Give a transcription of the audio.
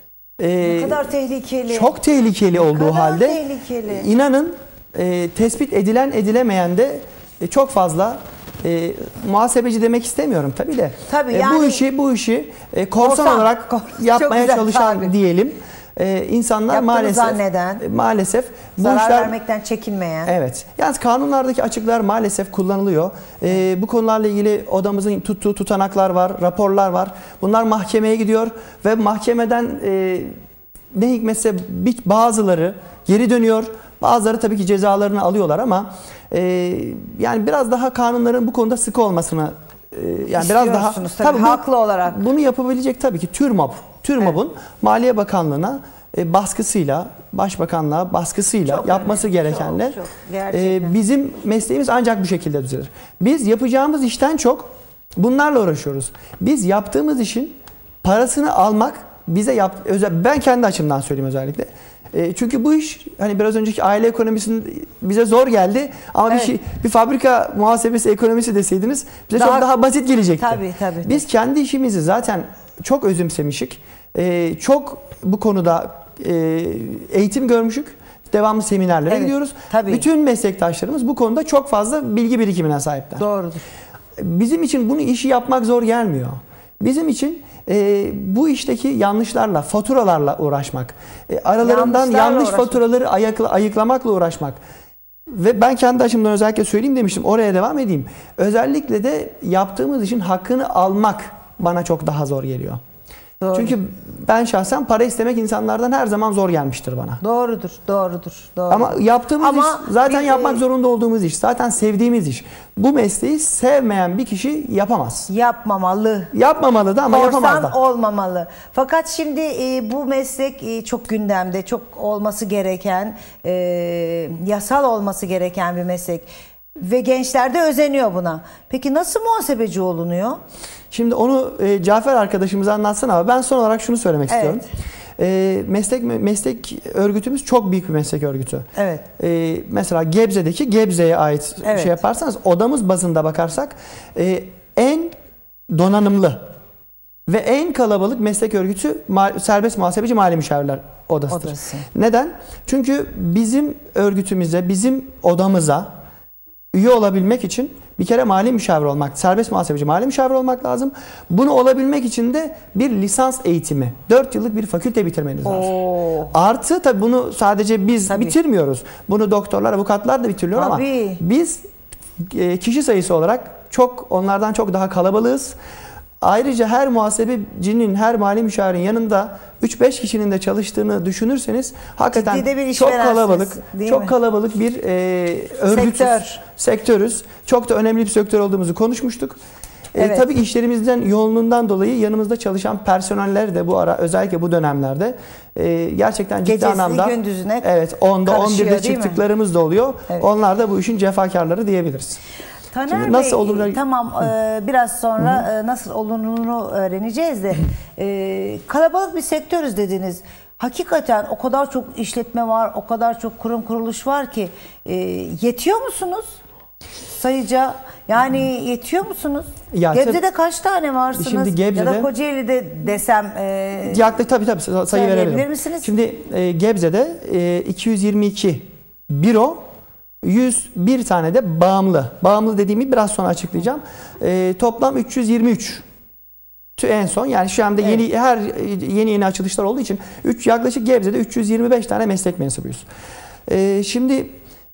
e, ne kadar tehlikeli. çok tehlikeli olduğu kadar halde tehlikeli. inanın e, tespit edilen edilemeyen de e, çok fazla e, muhasebeci demek istemiyorum tabii de. Tabii E, bu yani- işi bu işi e, korsan, Korsan, olarak yapmaya güzel çalışan tabir. diyelim. E, insanlar Yaptığını maalesef zanneden, e, maalesef bu Zarar işler vermekten çekinmeyen. Evet. Yalnız kanunlardaki açıklar maalesef kullanılıyor. Ee, bu konularla ilgili odamızın tuttuğu tutanaklar var, raporlar var. Bunlar mahkemeye gidiyor ve mahkemeden e, ne hikmetse bazıları geri dönüyor. Bazıları tabii ki cezalarını alıyorlar ama e, yani biraz daha kanunların bu konuda sıkı olmasını e, yani biraz daha İstiyorsunuz tabii, bu- haklı olarak. bunu yapabilecek tabii ki TÜRMOB. TÜRMOB'un Maliye Bakanlığı'na e, baskısıyla, Başbakanlığa baskısıyla Çok yapması önemli, gerekenle çok, çok. E, bizim mesleğimiz ancak bu şekilde düzelir. Biz yapacağımız işten çok bunlarla uğraşıyoruz. Biz yaptığımız işin parasını almak bize yap özel ben kendi açımdan söyleyeyim özellikle. E, çünkü bu iş hani biraz önceki aile ekonomisinin bize zor geldi ama Evet. bir şey bir fabrika muhasebesi ekonomisi deseydiniz bize Daha- çok daha basit gelecekti. Tabii, tabii. Biz kendi işimizi zaten çok özümsemişik. E, çok bu konuda e, eğitim görmüşük. Devamlı seminerlere Evet, gidiyoruz. tabii. Bütün meslektaşlarımız bu konuda çok fazla bilgi birikimine sahipler. Doğrudur. Bizim için bunu işi yapmak zor gelmiyor. Bizim için e, bu işteki yanlışlarla, faturalarla uğraşmak, e, aralarından yanlış uğraşmak. faturaları ayakla, ayıklamakla uğraşmak. Ve ben kendi açımdan özellikle söyleyeyim demiştim. Oraya devam edeyim. Özellikle de yaptığımız işin hakkını almak bana çok daha zor geliyor. Doğru. Çünkü ben şahsen para istemek insanlardan her zaman zor gelmiştir bana. Doğrudur, doğrudur, doğru. Ama yaptığımız Ama iş zaten bir- yapmak zorunda olduğumuz iş. Zaten sevdiğimiz iş. Bu mesleği sevmeyen bir kişi yapamaz. yapmamalı. Yapmamalı da ama yapamaz Korsan da. olmamalı. Fakat şimdi e, bu meslek e, çok gündemde, çok olması gereken, e, yasal olması gereken bir meslek. Ve gençler de özeniyor buna. Peki nasıl muhasebeci olunuyor? Şimdi onu e, Cafer arkadaşımıza anlatsana ama ben son olarak şunu söylemek Evet. istiyorum. E, meslek meslek örgütümüz çok büyük bir meslek örgütü. Evet. E, mesela Gebze'deki Gebze'ye ait Evet. şey yaparsanız odamız bazında bakarsak e, en donanımlı ve en kalabalık meslek örgütü ma- serbest muhasebeci mali müşavirler odasıdır. Odası. Neden? Çünkü bizim örgütümüze, bizim odamıza üye olabilmek için bir kere mali müşavir olmak, serbest muhasebeci mali müşavir olmak lazım. Bunu olabilmek için de bir lisans eğitimi, 4 yıllık bir fakülte bitirmeniz lazım. Oo. Artı tabii bunu sadece biz Tabii. bitirmiyoruz. Bunu doktorlar, avukatlar da bitiriyor ama biz e, kişi sayısı olarak çok onlardan çok daha kalabalığız. Ayrıca her muhasebecinin, her mali müşavirin yanında 3-5 kişinin de çalıştığını düşünürseniz hakikaten çok kalabalık, çok mi? kalabalık bir e, örgütüz, Sektör. sektörüz. Çok da önemli bir sektör olduğumuzu konuşmuştuk. E, Evet. tabii işlerimizden yoğunluğundan dolayı yanımızda çalışan personeller de bu ara özellikle bu dönemlerde e, gerçekten ciddi Gecesi, anlamda gündüzü evet 10'da karışıyor, 11'de değil mi? çıktıklarımız da oluyor. Evet. Onlar da bu işin cefakarları diyebiliriz. Taner Şimdi nasıl Bey, olurlar- tamam e, biraz sonra e, nasıl olunduğunu öğreneceğiz de e, kalabalık bir sektörüz dediniz. Hakikaten o kadar çok işletme var, o kadar çok kurum kuruluş var ki e, yetiyor musunuz? Sayıca yani yetiyor musunuz? Ya Gebze'de tabii- kaç tane varsınız? Şimdi ya da Gebze'de- Kocaeli'de desem e, Yaklaşık tabii tabii sayı Söyleyebilir verebilirim. misiniz? Şimdi e, Gebze'de e, 222 büro 101 tane de bağımlı. Bağımlı dediğimi biraz sonra açıklayacağım. E, toplam 323 Tü- en son yani şu anda yeni her yeni yeni açılışlar olduğu için 3 yaklaşık Gebze'de 325 tane meslek mensubuyuz. E, şimdi